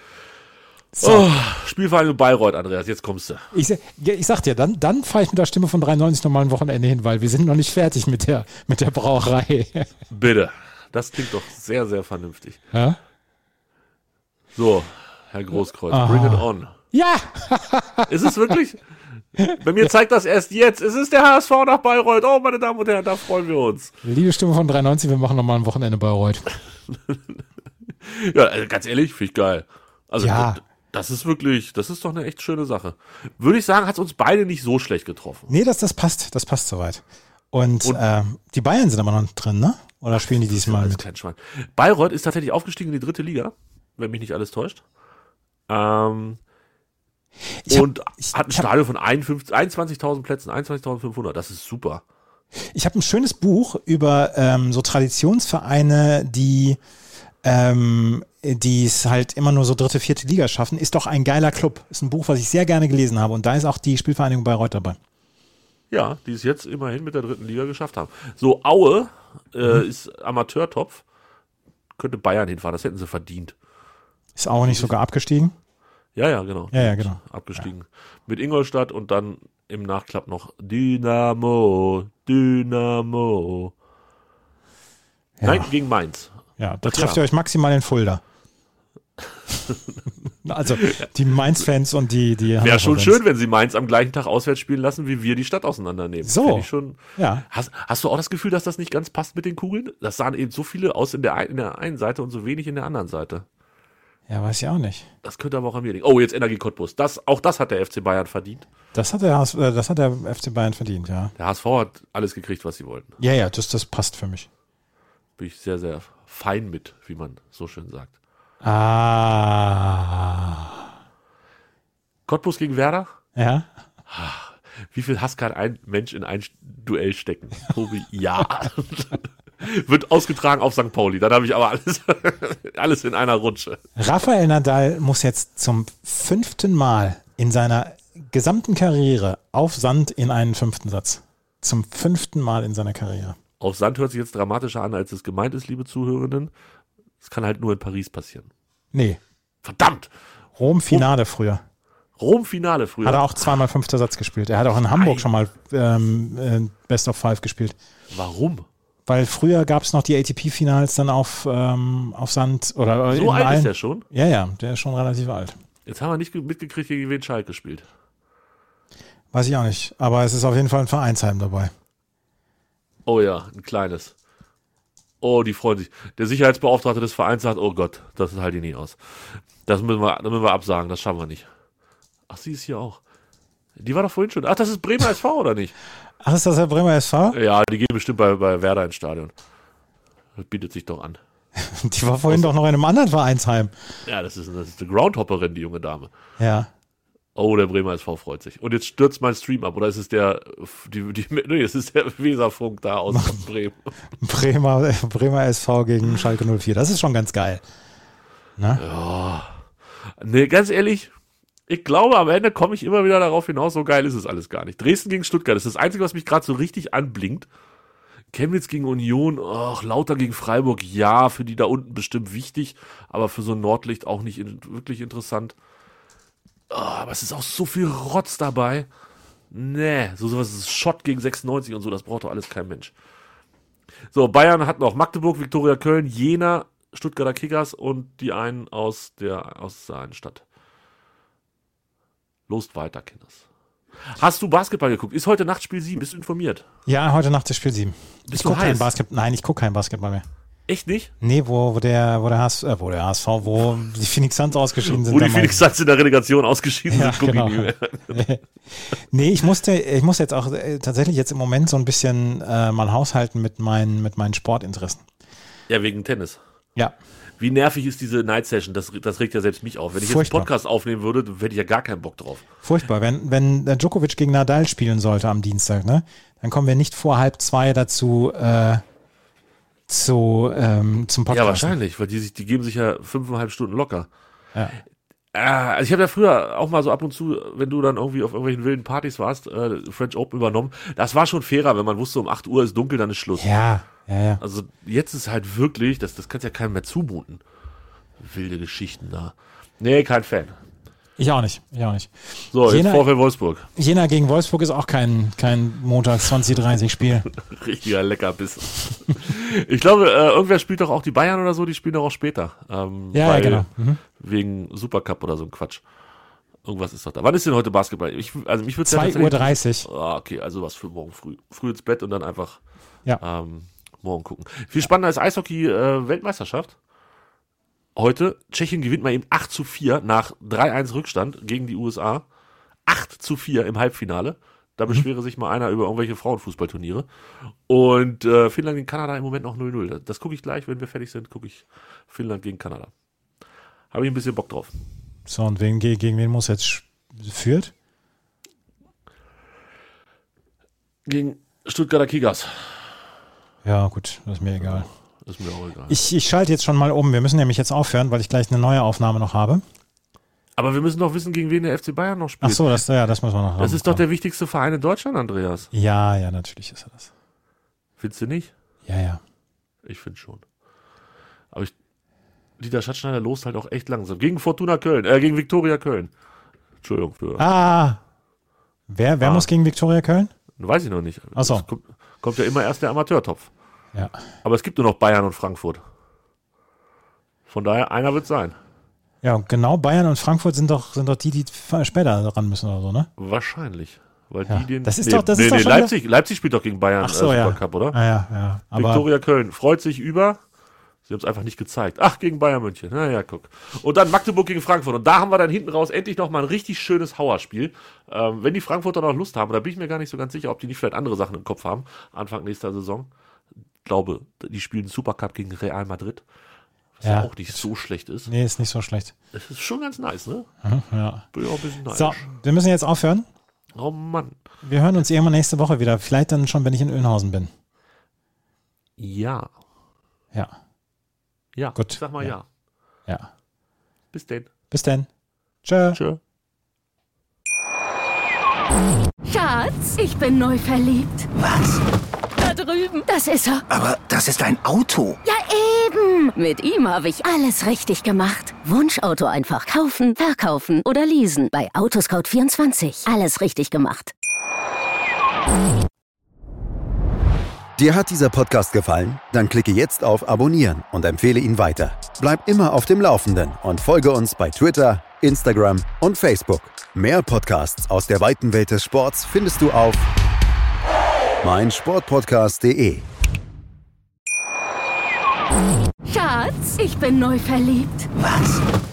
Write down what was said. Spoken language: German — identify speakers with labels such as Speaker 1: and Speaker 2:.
Speaker 1: So.
Speaker 2: Oh, Spielvereinigung Bayreuth, Andreas, jetzt kommst du.
Speaker 1: Ich, se- ja, ich sag dir, dann, dann fahre ich mit der Stimme von 93 nochmal ein Wochenende hin, weil wir sind noch nicht fertig mit der, mit der Brauerei.
Speaker 2: Bitte. Das klingt doch sehr, sehr vernünftig.
Speaker 1: Ja?
Speaker 2: So, Herr Großkreuz, bring it on.
Speaker 1: ja!
Speaker 2: Ist es wirklich? Bei mir zeigt das erst jetzt. Es ist der HSV nach Bayreuth. Oh, meine Damen und Herren, da freuen wir uns.
Speaker 1: Liebe Stimme von 93, wir machen nochmal ein Wochenende Bayreuth.
Speaker 2: Ja, also ganz ehrlich, finde ich geil. Also,
Speaker 1: Ja.
Speaker 2: d- das ist wirklich, das ist doch eine echt schöne Sache. Würde ich sagen, hat es uns beide nicht so schlecht getroffen.
Speaker 1: Nee, das, das passt, das passt soweit. Und, äh, die Bayern ähm, sind aber noch drin, ne? Oder spielen die diesmal
Speaker 2: Alles
Speaker 1: mit?
Speaker 2: kein Schwein. Bayreuth ist tatsächlich aufgestiegen in die dritte Liga, wenn mich nicht alles täuscht. Ähm,
Speaker 1: Ich hab-
Speaker 2: und
Speaker 1: ich-
Speaker 2: hat ein
Speaker 1: ich hab-
Speaker 2: Stadion von 51 21.000 Plätzen, 21.500. Das ist super.
Speaker 1: Ich habe ein schönes Buch über ähm, so Traditionsvereine, die ähm, die es halt immer nur so dritte, vierte Liga schaffen. Ist doch ein geiler Club. Ist ein Buch, was ich sehr gerne gelesen habe. Und da ist auch die Spielvereinigung Bayreuth dabei.
Speaker 2: Ja, die es jetzt immerhin mit der dritten Liga geschafft haben. So, Aue äh,
Speaker 1: Mhm.
Speaker 2: ist Amateurtopf. Könnte Bayern hinfahren, das hätten sie verdient.
Speaker 1: Ist auch nicht sogar abgestiegen.
Speaker 2: Ja, ja, genau.
Speaker 1: Ja, ja, genau.
Speaker 2: Abgestiegen. Mit Ingolstadt und dann im Nachklapp noch Dynamo, Dynamo. Nein, gegen Mainz.
Speaker 1: Ja, da trefft ihr euch maximal in Fulda. also die Mainz-Fans und die, die
Speaker 2: Wäre schon
Speaker 1: Hannover-Fans.
Speaker 2: schön, wenn sie Mainz am gleichen Tag auswärts spielen lassen, wie wir die Stadt auseinandernehmen.
Speaker 1: So.
Speaker 2: Fänd Ich schon,
Speaker 1: Ja.
Speaker 2: hast, hast du auch das Gefühl, dass das nicht ganz passt mit den Kugeln? Das sahen eben so viele aus in der, ein- in der einen Seite und so wenig in der anderen Seite.
Speaker 1: Ja, weiß ich auch nicht.
Speaker 2: Das könnte aber auch an mir liegen. Oh, jetzt Energie Cottbus. Das, auch das hat der FC Bayern verdient.
Speaker 1: Das hat der, HSV äh, das hat der FC Bayern verdient, ja.
Speaker 2: Der HSV hat alles gekriegt, was sie wollten.
Speaker 1: Ja, ja, das, das passt für mich.
Speaker 2: Bin ich sehr, sehr fein mit, wie man so schön sagt.
Speaker 1: Ah.
Speaker 2: Cottbus gegen Werder?
Speaker 1: Ja.
Speaker 2: Wie viel Hass kann ein Mensch in ein Duell stecken? Tobi, ja. Wird ausgetragen auf St. Pauli. Dann habe ich aber alles, alles in einer Rutsche.
Speaker 1: Rafael Nadal muss jetzt zum fünften Mal in seiner gesamten Karriere auf Sand in einen fünften Satz. Zum fünften Mal in seiner Karriere.
Speaker 2: Auf Sand hört sich jetzt dramatischer an, als es gemeint ist, liebe Zuhörenden. Es kann halt nur in Paris passieren.
Speaker 1: Nee,
Speaker 2: Verdammt!
Speaker 1: Rom Finale früher.
Speaker 2: Rom-Finale früher.
Speaker 1: Hat er auch zweimal fünfter Satz gespielt. Er hat auch in Hamburg schon mal ähm, äh, Best of Five gespielt.
Speaker 2: Warum?
Speaker 1: Weil früher gab es noch die ATP-Finals dann auf, ähm, auf Sand oder
Speaker 2: So alt ist
Speaker 1: allen-
Speaker 2: er schon.
Speaker 1: Ja, ja, der ist schon relativ alt.
Speaker 2: Jetzt haben wir nicht ge- mitgekriegt, gegen wen Schalke spielt.
Speaker 1: Weiß ich auch nicht. Aber es ist auf jeden Fall ein Vereinsheim dabei.
Speaker 2: Oh ja, ein kleines. Oh, die freuen sich. Der Sicherheitsbeauftragte des Vereins sagt, oh Gott, das halte ich nie aus. Das müssen wir, das müssen wir absagen, das schaffen wir nicht. Ach, sie ist hier auch. Die war doch vorhin schon. Ach, das ist Bremer SV, oder nicht?
Speaker 1: Ach, ist das der Bremer SV?
Speaker 2: Ja, die gehen bestimmt bei, bei Werder ins Stadion. Das bietet sich doch an.
Speaker 1: Die war vorhin doch noch in einem anderen Vereinsheim.
Speaker 2: Ja, das ist, das ist eine Groundhopperin, die junge Dame.
Speaker 1: Ja.
Speaker 2: Oh, der Bremer SV freut sich. Und jetzt stürzt mein Stream ab, oder ist es der, die, die, nee, es ist der Weserfunk da aus Bremen.
Speaker 1: Bremer, Bremer SV gegen Schalke 04. Das ist schon ganz geil.
Speaker 2: Nee, ganz ehrlich, ich glaube, am Ende komme ich immer wieder darauf hinaus, so geil ist es alles gar nicht. Dresden gegen Stuttgart das ist das Einzige, was mich gerade so richtig anblinkt. Chemnitz gegen Union, ach, Lauter gegen Freiburg, ja, für die da unten bestimmt wichtig, aber für so ein Nordlicht auch nicht in, wirklich interessant. Ah, aber es ist auch so viel Rotz dabei. Nee, so sowas ist Schott gegen 96 und so, das braucht doch alles kein Mensch. So, Bayern hat noch Magdeburg, Viktoria Köln, Jena, Stuttgarter Kickers und die einen aus der, aus der einen Stadt. Lost weiter, Kinders. Hast du Basketball geguckt? Ist heute Nacht Spiel 7, bist du informiert?
Speaker 1: Ja, heute Nacht ist Spiel 7. ich
Speaker 2: du
Speaker 1: gucke kein
Speaker 2: heiß?
Speaker 1: Basketball. Nein, ich gucke kein Basketball mehr.
Speaker 2: Echt nicht?
Speaker 1: Nee, wo, wo der, wo der HSV, äh, wo der HSV, wo die Phoenix Suns ausgeschieden sind.
Speaker 2: Wo die
Speaker 1: da mal-
Speaker 2: Phoenix Suns in der Relegation ausgeschieden
Speaker 1: Ja,
Speaker 2: sind, guck
Speaker 1: genau.
Speaker 2: ich nicht mehr.
Speaker 1: Nee, ich musste, ich muss jetzt auch äh, tatsächlich jetzt im Moment so ein bisschen äh, mal haushalten mit meinen, mit meinen Sportinteressen.
Speaker 2: Ja, wegen Tennis.
Speaker 1: Ja.
Speaker 2: Wie nervig ist diese Night Session? Das, das regt ja selbst mich auf. Wenn ich jetzt
Speaker 1: Furchtbar.
Speaker 2: einen Podcast aufnehmen würde, dann hätte ich ja gar keinen Bock drauf.
Speaker 1: Furchtbar. Wenn, wenn äh, Djokovic gegen Nadal spielen sollte am Dienstag, ne, dann kommen wir nicht vor halb zwei dazu, äh, zu, ähm, zum Podcast.
Speaker 2: Ja, wahrscheinlich, weil die, sich, die geben sich ja fünfeinhalb Stunden locker.
Speaker 1: Ja.
Speaker 2: Äh, Also ich habe ja früher auch mal so ab und zu, wenn du dann irgendwie auf irgendwelchen wilden Partys warst, äh, French Open übernommen. Das war schon fairer, wenn man wusste, um 8 Uhr ist dunkel, dann ist Schluss.
Speaker 1: Ja, ja, ja.
Speaker 2: Also jetzt ist halt wirklich, das, das kannst ja keinem mehr zumuten. Wilde Geschichten da. Nee, kein Fan.
Speaker 1: Ich auch nicht. Ich auch nicht.
Speaker 2: So, jetzt
Speaker 1: Jena-
Speaker 2: VfL Wolfsburg.
Speaker 1: Jena gegen Wolfsburg ist auch kein, kein Montag 2030 Spiel.
Speaker 2: Richtiger Leckerbiss. ich glaube, äh, irgendwer spielt doch auch die Bayern oder so, die spielen doch auch später. Ähm,
Speaker 1: Ja, ja,
Speaker 2: weil-
Speaker 1: genau.
Speaker 2: Wegen Supercup oder so ein Quatsch. Irgendwas ist doch da. Wann ist denn heute Basketball? Ich, also mich würde
Speaker 1: 2.30 Uhr.
Speaker 2: Ah, okay, also was für morgen früh. Früh ins Bett und dann einfach
Speaker 1: Ja.
Speaker 2: ähm, morgen gucken. Viel spannender ist Eishockey-Weltmeisterschaft. Heute, Tschechien gewinnt mal eben 8 zu 4 nach 3-1 Rückstand gegen die USA. 8 zu 4 im Halbfinale. Da
Speaker 1: Mhm.
Speaker 2: beschwere sich mal einer über irgendwelche Frauenfußballturniere. Und äh, Finnland gegen Kanada im Moment noch 0-0. Das gucke ich gleich, wenn wir fertig sind, gucke ich Finnland gegen Kanada. Habe ich ein bisschen Bock drauf.
Speaker 1: So, und wen, ge- gegen wen muss jetzt sch- führt?
Speaker 2: Gegen Stuttgarter Kickers.
Speaker 1: Ja, gut, das ist mir egal.
Speaker 2: Ist mir auch egal.
Speaker 1: Ich, ich schalte jetzt schon mal um. Wir müssen nämlich jetzt aufhören, weil ich gleich eine neue Aufnahme noch habe.
Speaker 2: Aber wir müssen doch wissen, gegen wen der FC Bayern noch
Speaker 1: Ach
Speaker 2: spielt.
Speaker 1: so, das, ja, das müssen wir noch haben.
Speaker 2: Das ist doch der wichtigste Verein in Deutschland, Andreas.
Speaker 1: Ja, ja, natürlich ist er das.
Speaker 2: Findest du nicht?
Speaker 1: Ja, ja.
Speaker 2: Ich finde schon. Aber ich, Dieter Schatzschneider lost halt auch echt langsam. Gegen Fortuna Köln, äh, gegen Viktoria Köln. Entschuldigung für.
Speaker 1: Ah! Wer, wer muss gegen Viktoria Köln?
Speaker 2: Weiß ich noch nicht.
Speaker 1: Ach so.
Speaker 2: Es Kommt, kommt ja immer erst der Amateurtopf.
Speaker 1: Ja.
Speaker 2: Aber es gibt nur noch Bayern und Frankfurt. Von daher, einer wird sein.
Speaker 1: Ja, und genau, Bayern und Frankfurt sind doch, sind doch die, die f- später ran müssen oder so, ne?
Speaker 2: Wahrscheinlich. Weil
Speaker 1: Ja.
Speaker 2: die den.
Speaker 1: Das ist doch- das ist doch schon
Speaker 2: Leipzig, Leipzig spielt doch gegen Bayern
Speaker 1: Ach so,
Speaker 2: äh,
Speaker 1: ja.
Speaker 2: Supercup, oder?
Speaker 1: Ah, ja, ja. Aber
Speaker 2: Viktoria Köln freut sich über. Sie haben es einfach nicht gezeigt. Ach, gegen Bayern München. Naja, guck. Und dann Magdeburg gegen Frankfurt. Und da haben wir dann hinten raus endlich nochmal ein richtig schönes Hauerspiel. Ähm, wenn die Frankfurter noch Lust haben, da bin ich mir gar nicht so ganz sicher, ob die nicht vielleicht andere Sachen im Kopf haben, Anfang nächster Saison. Ich glaube, die spielen Supercup gegen Real Madrid. Was ja,
Speaker 1: Ja.
Speaker 2: auch nicht so schlecht ist.
Speaker 1: Nee, ist nicht so schlecht.
Speaker 2: Das ist schon ganz nice, ne?
Speaker 1: Ja.
Speaker 2: Bin ja auch ein bisschen nice.
Speaker 1: So, wir müssen jetzt aufhören.
Speaker 2: Oh Mann.
Speaker 1: Wir hören uns irgendwann nächste Woche wieder. Vielleicht dann schon, wenn ich in Önhausen bin.
Speaker 2: Ja.
Speaker 1: Ja,
Speaker 2: Ja.
Speaker 1: Gut.
Speaker 2: Ich Sag mal ja.
Speaker 1: ja.
Speaker 2: Bis denn.
Speaker 1: Bis dann. Tschö.
Speaker 2: Tschö.
Speaker 3: Schatz, ich bin neu verliebt.
Speaker 4: Was?
Speaker 3: Da drüben. Das ist er.
Speaker 4: Aber das ist ein Auto.
Speaker 3: Ja, eben. Mit ihm habe ich alles richtig gemacht. Wunschauto einfach kaufen, verkaufen oder leasen. Bei Autoscout24. Alles richtig gemacht.
Speaker 5: Dir hat dieser Podcast gefallen? Dann klicke jetzt auf Abonnieren und empfehle ihn weiter. Bleib immer auf dem Laufenden und folge uns bei Twitter, Instagram und Facebook. Mehr Podcasts aus der weiten Welt des Sports findest du auf meinsportpodcast.de.
Speaker 3: Schatz, ich bin neu verliebt.
Speaker 4: Was?